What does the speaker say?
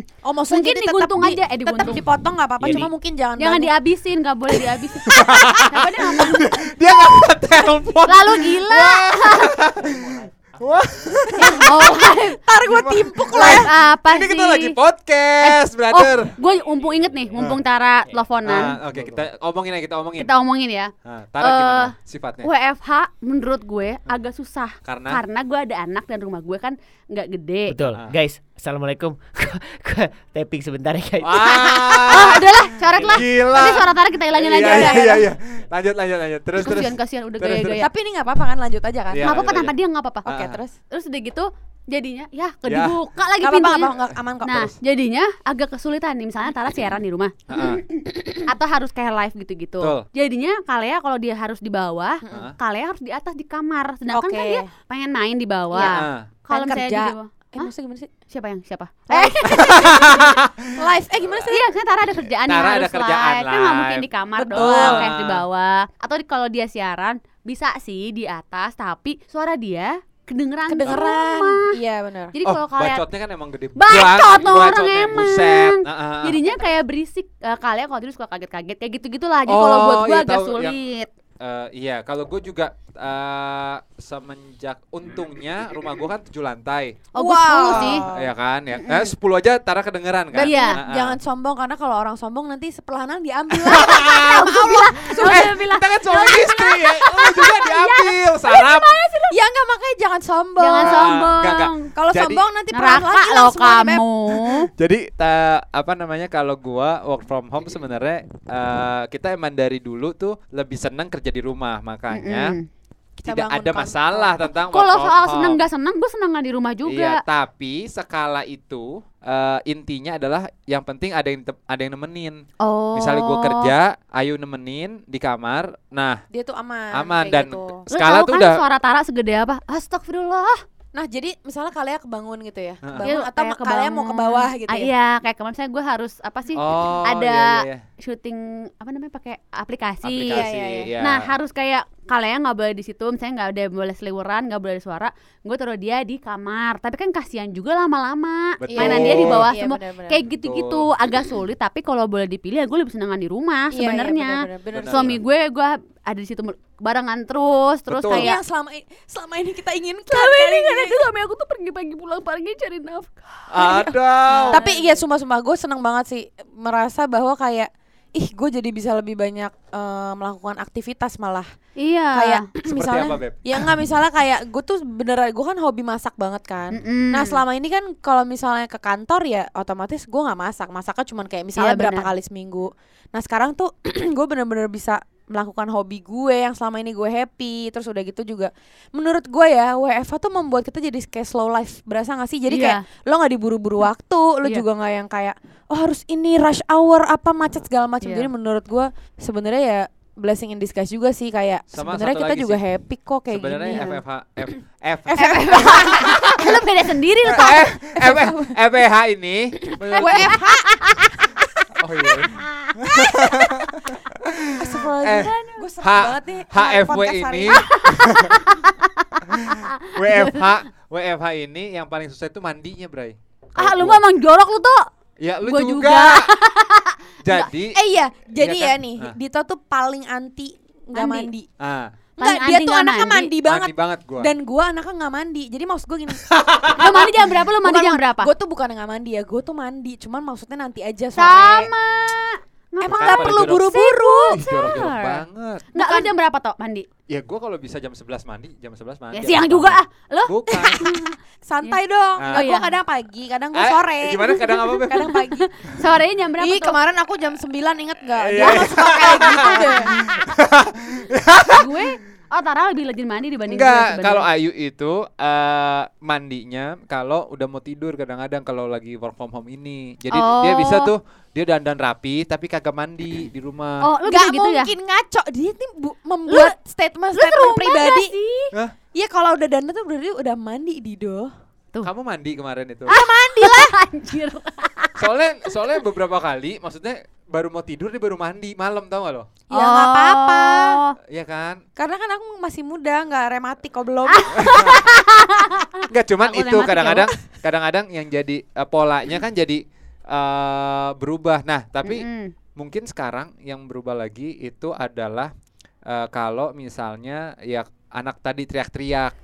Oh, maksudnya Mungkin jadi tetap diguntung di- aja, eh, Tetap diguntung. dipotong nggak apa-apa, cuma di- mungkin jangan Jangan banyak. dihabisin, gak boleh dihabisin. Dia nggak telepon Lalu gila. wah Oh, Ntar gue timpuk live ya. apa ini sih? kita lagi podcast brother Oh, gue mumpung inget nih, mumpung Tara teleponan. Ah, oke kita omongin aja kita omongin Kita omongin ya. Ah, Tara gimana Eh, sifatnya WFH menurut gue agak susah Karena? karena gue ada anak dan rumah gue kan nggak gede. betul Ah. guys assalamualaikum tapping sebentar ya guys Oh, Wah, udahlah, coret lah. Gila. Tapi suara Tara kita hilangin iya, aja iya, udah. iya, iya. Lanjut, lanjut, lanjut. Terus, terus. Kasihan kasihan udah gaya-gaya. Tapi ini nggak apa-apa kan lanjut aja kan. Iya. Nggak apa-apa tanpa dia nggak apa-apa. Oke, terus Terus udah gitu jadinya ya ke Ya. dibuka lagi Gak apa-apa, pintunya. apa-apa, nggak aman kok. Nah, Terus. jadinya agak kesulitan nih misalnya Tara siaran di rumah Heeh. atau harus kayak live gitu-gitu. Jadinya Kalea kalau dia harus di bawah. Kalea harus di atas di kamar. Sedangkan kan dia pengen main di bawah. Kalau misalnya kerja. di bawah, Eh, maksudnya gimana sih? Siapa yang siapa? Eh, live. Eh, gimana sih? Iya, kan Tara ada kerjaan Tara ada harus kerjaan live. Kan nggak live. mungkin di kamar Betul. doang, kayak di bawah. Atau di- kalau dia siaran bisa sih di atas, tapi suara dia kedengeran Kedengeran. Iya, benar. Jadi Oh, kalau kalian bacotnya kan emang gede Bacot orang emang. buset. Jadinya kayak berisik Eh, kalian kalau tidur suka kaget-kaget kayak gitu-gitulah. Jadi kalau Oh, buat gua iya, agak tahu, yang- Eh, iya, kalau gue juga eh, semenjak untungnya rumah gue kan tujuh lantai, Oh, gua 10 sih. ya kan? Ya, eh, 10 aja Tara kedengeran kan? Iya. ingat, Heeh. jangan sombong karena kalau orang sombong nanti sepelanan diambil. Eh, kita kan suami istri ya, lu juga diambil, sarap. ya enggak makanya jangan sombong. Jangan Ah, sombong. Kalau sombong nanti Neraka lagi loh kamu. Jadi ta- apa namanya kalau gua work from home sebenarnya eh, kita emang dari dulu tuh lebih senang kerja di rumah makanya Mm-mm. Kita tidak ada kantor. masalah tentang Kalau soal home. seneng gak seneng, gue seneng di rumah Iya, juga. tapi skala itu eh, intinya adalah yang penting ada yang ada yang nemenin. Oh. Misalnya gua kerja, ayo nemenin di kamar. Nah, Dia tuh aman. aman dan gitu. Lu skala tahu tuh kan udah suara Tara segede apa? Astagfirullah. Nah, jadi misalnya kalian kebangun gitu ya. Kebangun Iya, atau kayak kalian mau ke kebangun. bawah gitu Ah, ya. Iya, kayak kemarin saya gue harus apa sih? Oh, ada iya, iya, iya. syuting apa namanya pakai aplikasi. aplikasi. iya, iya. iya. Nah harus kayak kalian nggak boleh di situ, misalnya nggak ada boleh seliweran, nggak boleh ada suara. Gue taruh dia di kamar. Tapi kan kasihan juga lama-lama. Mainan dia di bawah Iya, semua. benar-benar. Kayak gitu-gitu agak sulit. Tapi kalau boleh dipilih, ya gue lebih senengan di rumah Iya, iya, sebenarnya. benar. Benar. Suami gue, gue ada di situ barengan terus, terus Betul. Kayak yang selama ini, selama ini kita inginkan. Tapi ini kali kan ini. itu suami aku tuh pergi-pagi pulang pergi cari nafkah. Aduh. Tapi iya sumpah-sumpah gue seneng banget sih merasa bahwa kayak ih gue jadi bisa lebih banyak eh, melakukan aktivitas malah Iya. kayak Seperti misalnya apa, Beb? ya nggak misalnya kayak gue tuh beneran gue kan hobi masak banget kan Mm-mm. nah selama ini kan kalau misalnya ke kantor ya otomatis gue nggak masak masaknya cuma kayak misalnya Iya, berapa kali seminggu nah sekarang tuh gue bener-bener bisa melakukan hobi gue yang selama ini gue happy terus udah gitu juga menurut gue ya WFH tuh membuat kita jadi kayak slow life berasa gak sih jadi Iya. kayak lo nggak diburu-buru waktu lo Iya. juga nggak yang kayak oh harus ini rush hour apa macet segala macam Iya. jadi menurut gue sebenarnya ya blessing in disguise juga sih kayak sebenarnya kita juga sih. happy kok kayak Sebenarnya gini FFH F F lu beda sendiri lu tau. F F FPH ini WFH Oh iya. Astagfirullahaladzim. gue serem H banget nih HFW ini WFH WFH ini yang paling susah itu mandinya, Bray. Ah lu mah emang jorok lu tuh. Ya lu gua juga. juga. Jadi Eh iya, jadi ya kan? nih, Ah. Dito tuh paling anti nggak Mandi. mandi. ah, Enggak, dia tuh anaknya mandi. mandi banget. mandi banget gua. Dan gua anaknya nggak mandi. Jadi maksud gue gini, Lu mandi jam berapa? Lu mandi jam berapa? gue tuh bukan nggak mandi ya, gue tuh mandi. Cuman maksudnya nanti aja sore. Sama. Emang nggak pada perlu buru-buru. Jorok-jorok banget. Enggak lu jam berapa toh mandi? Ya gua kalau bisa jam 11 mandi, jam 11 mandi. Ya siang juga ah. Lu Bukan. Santai dong. Ah. Nggak, Oh, gue iya. kadang pagi, kadang gue Eh, sore. Gimana kadang apa? Kadang pagi. sorenya jam berapa Ih, tuh? kemarin aku jam 9 inget gak? Iya. Dia nggak suka kayak gitu deh. gue Oh Tara lebih rajin mandi dibanding Enggak, kalau Ayu itu eh mandinya kalau udah mau tidur kadang-kadang kalau lagi work from home ini. Jadi dia Oh. bisa tuh dia dandan rapi tapi kagak mandi di rumah. Oh, lu Gak gitu ya? mungkin ngaco. Dia nih bu- membuat statement-statement pribadi. Hah? Iya kalau udah dandan tuh berarti udah mandi Dido. Tuh. Kamu mandi kemarin itu. mandi lah anjir. soalnya soalnya beberapa kali maksudnya baru mau tidur dia baru mandi malam tau gak lo? Ya nggak apa-apa. Oh. Iya kan? Karena kan aku masih muda, nggak rematik kok belum. Enggak cuman Aku itu rematik ya, kadang-kadang kadang-kadang yang jadi eh, polanya kan jadi eh berubah. Nah, tapi Mm-mm. mungkin sekarang yang berubah lagi itu adalah eh, kalau misalnya ya anak tadi teriak-teriak